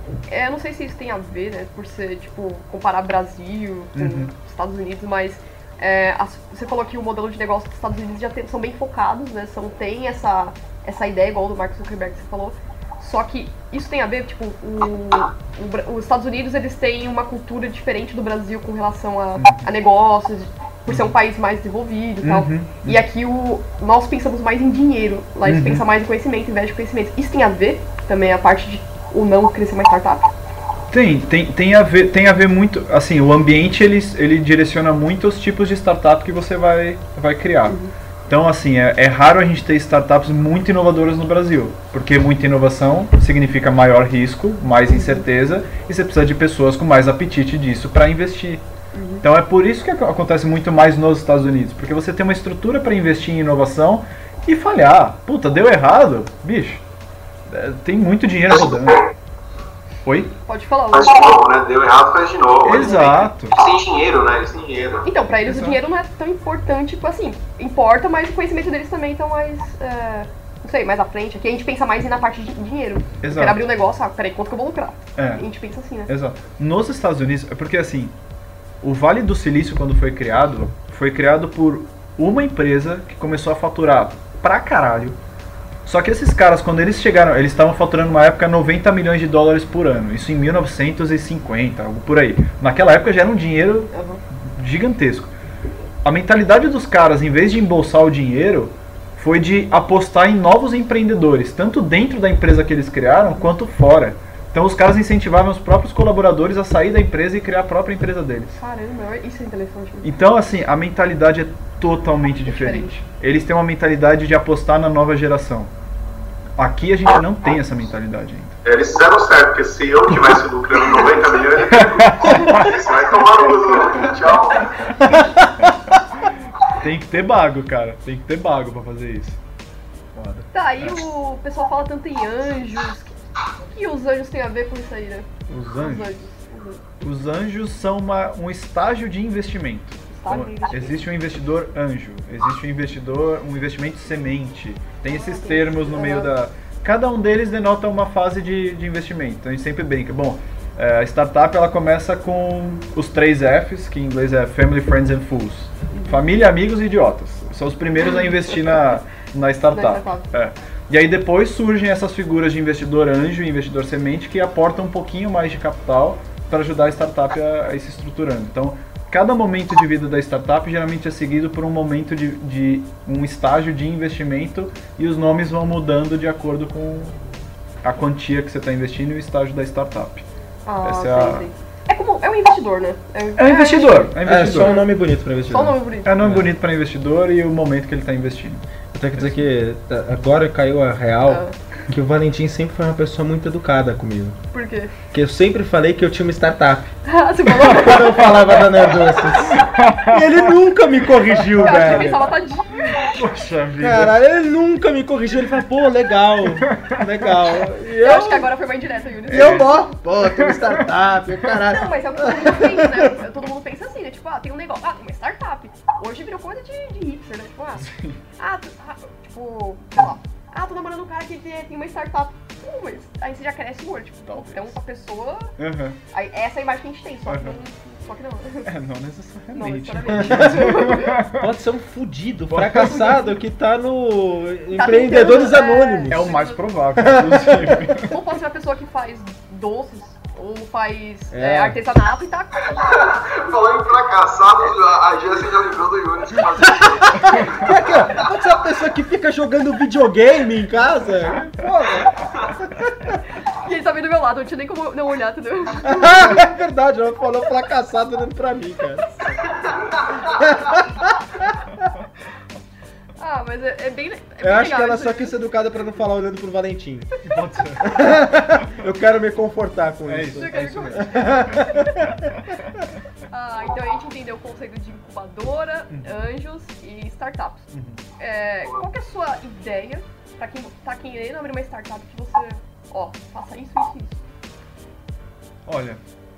É, eu não sei se isso tem a ver, né, por ser, tipo, comparar Brasil com Uhum. Estados Unidos, mas é, as- você falou que o modelo de negócio dos Estados Unidos já tem- são bem focados, né, são, tem essa, essa ideia igual do Mark Zuckerberg que você falou, só que isso tem a ver, tipo, o, o Bra- os Estados Unidos, eles têm uma cultura diferente do Brasil com relação a, Uhum. a negócios, por ser um país mais desenvolvido e tal. Uhum. E aqui o, nós pensamos mais em dinheiro, lá eles Uhum. pensam mais em conhecimento, em vez de conhecimento. Isso tem a ver também a parte de ou não crescer uma startup? Tem, tem, tem a ver, tem a ver muito, assim, o ambiente ele, ele direciona muito os tipos de startup que você vai, vai criar. Então, assim, é, é raro a gente ter startups muito inovadoras no Brasil, porque muita inovação significa maior risco, mais incerteza, e você precisa de pessoas com mais apetite disso para investir. Então é por isso que ac- acontece muito mais nos Estados Unidos, porque você tem uma estrutura para investir em inovação e falhar. Puta, deu errado, bicho. é, Tem muito dinheiro rodando. Oi? Pode falar. Faz Lu. de novo, né? Deu errado, faz de novo. Exato. Eles têm dinheiro, né? Eles têm dinheiro. Então, pra eles o Exato. dinheiro não é tão importante, tipo assim, importa, mas o conhecimento deles também então mais, é, não sei, mais à frente. Aqui a gente pensa mais na parte de dinheiro. Eu Exato. quero abrir um negócio, ah, peraí, quanto que eu vou lucrar? É. A gente pensa assim, né? Exato. Nos Estados Unidos, é porque assim, o Vale do Silício, quando foi criado, foi criado por uma empresa que começou a faturar pra caralho. Só que esses caras, quando eles chegaram, eles estavam faturando uma época 90 milhões de dólares por ano. Isso em 1950, algo por aí. Naquela época já era um dinheiro Aham. gigantesco. A mentalidade dos caras, em vez de embolsar o dinheiro, foi de apostar em novos empreendedores, tanto dentro da empresa que eles criaram quanto fora. Então os caras incentivavam os próprios colaboradores a sair da empresa e criar a própria empresa deles. Caramba, isso é interessante. mesmo. Então, assim, a mentalidade é totalmente diferente. Eles têm uma mentalidade de apostar na nova geração. Aqui a gente não tem essa mentalidade ainda. Eles fizeram certo, porque se eu tivesse lucrando 90 milhões, você vai tomar no cu, tchau. Tem que ter bago, cara. Tem que ter bago pra fazer isso. Foda. Tá, aí o pessoal fala tanto em anjos. O que, que os anjos têm a ver com isso aí, né? Os Os anjos. anjos. Os anjos são uma- um estágio de investimento. Estágio de investimento. Existe um investidor anjo, existe um investidor, um investimento semente. Tem esses termos no meio da. Cada um deles denota uma fase de, de investimento. Então a gente sempre brinca. Bom, é, a startup ela começa com os três Fs, que em inglês é Family, Friends and Fools. Família, amigos e idiotas. São os primeiros a investir na, na Na startup. startup. É. E aí depois surgem essas figuras de investidor anjo e investidor semente que aportam um pouquinho mais de capital para ajudar a startup a, a ir se estruturando. Então, cada momento de vida da startup geralmente é seguido por um momento de, de um estágio de investimento e os nomes vão mudando de acordo com a quantia que você está investindo e o estágio da startup. Ah, Essa sei, é a- sei. É como. É um investidor, né? É um investidor, é um É, investidor. só um nome bonito pra Só o investidor. nome bonito. É nome bonito para investidor e o momento que ele está investindo. Eu tenho que dizer que tá, agora caiu a real Ah. que o Valentim sempre foi uma pessoa muito educada comigo. É. Por quê? Porque eu sempre falei que eu tinha uma startup. Ah, você falou? Quando eu falava da Nerdosis. E ele nunca me corrigiu, Cara, eu velho. pensava, tá tadinho. Poxa vida. Caralho, ele nunca me corrigiu. Ele falou, pô, legal, legal. E Eu eu, acho que agora foi uma indireta, Yuri. e eu ó, pô, tem uma startup, caralho. Não, mas é o que todo mundo pensa, né? Todo mundo pensa assim, né? Tipo, ah, tem um negócio. Ah, tem uma startup. Hoje virou coisa de, de hipster, né? Tipo, ah, ah, tu- ah, tipo, sei lá. Ah, tô namorando um cara que tem tem uma startup. Hum, mas aí você já cresce humor, tipo, então a pessoa. Aham. Aí, essa é a imagem que a gente tem, só que não. Só que não. É, não Não, necessariamente. necessariamente. Pode ser um fudido, fracassado que tá no Empreendedores Empreendedores Anônimos. Anônimos. É o mais provável, inclusive. Ou pode ser uma pessoa que faz doces, ou faz É. é, artesanato e tá. Falando em fracassado, a a Jéssica lembrou do Yuri que fazia Pode ser uma pessoa que fica jogando videogame em casa. E ele tá vindo do meu lado, eu não tinha nem como não olhar, entendeu? é verdade, ela falou fracassado olhando pra mim, cara. Ah, mas é, é bem. É bem Eu acho legal que ela isso. né? só quis ser educada pra não falar olhando pro Valentim. Pode ser. Eu quero me confortar com É isso. isso, é isso mesmo. Ah, então a gente entendeu o conceito de incubadora, Uhum. anjos e startups. É, qual que é a sua ideia pra quem tá querendo abrir uma startup que você, ó, faça isso, isso, isso? Olha.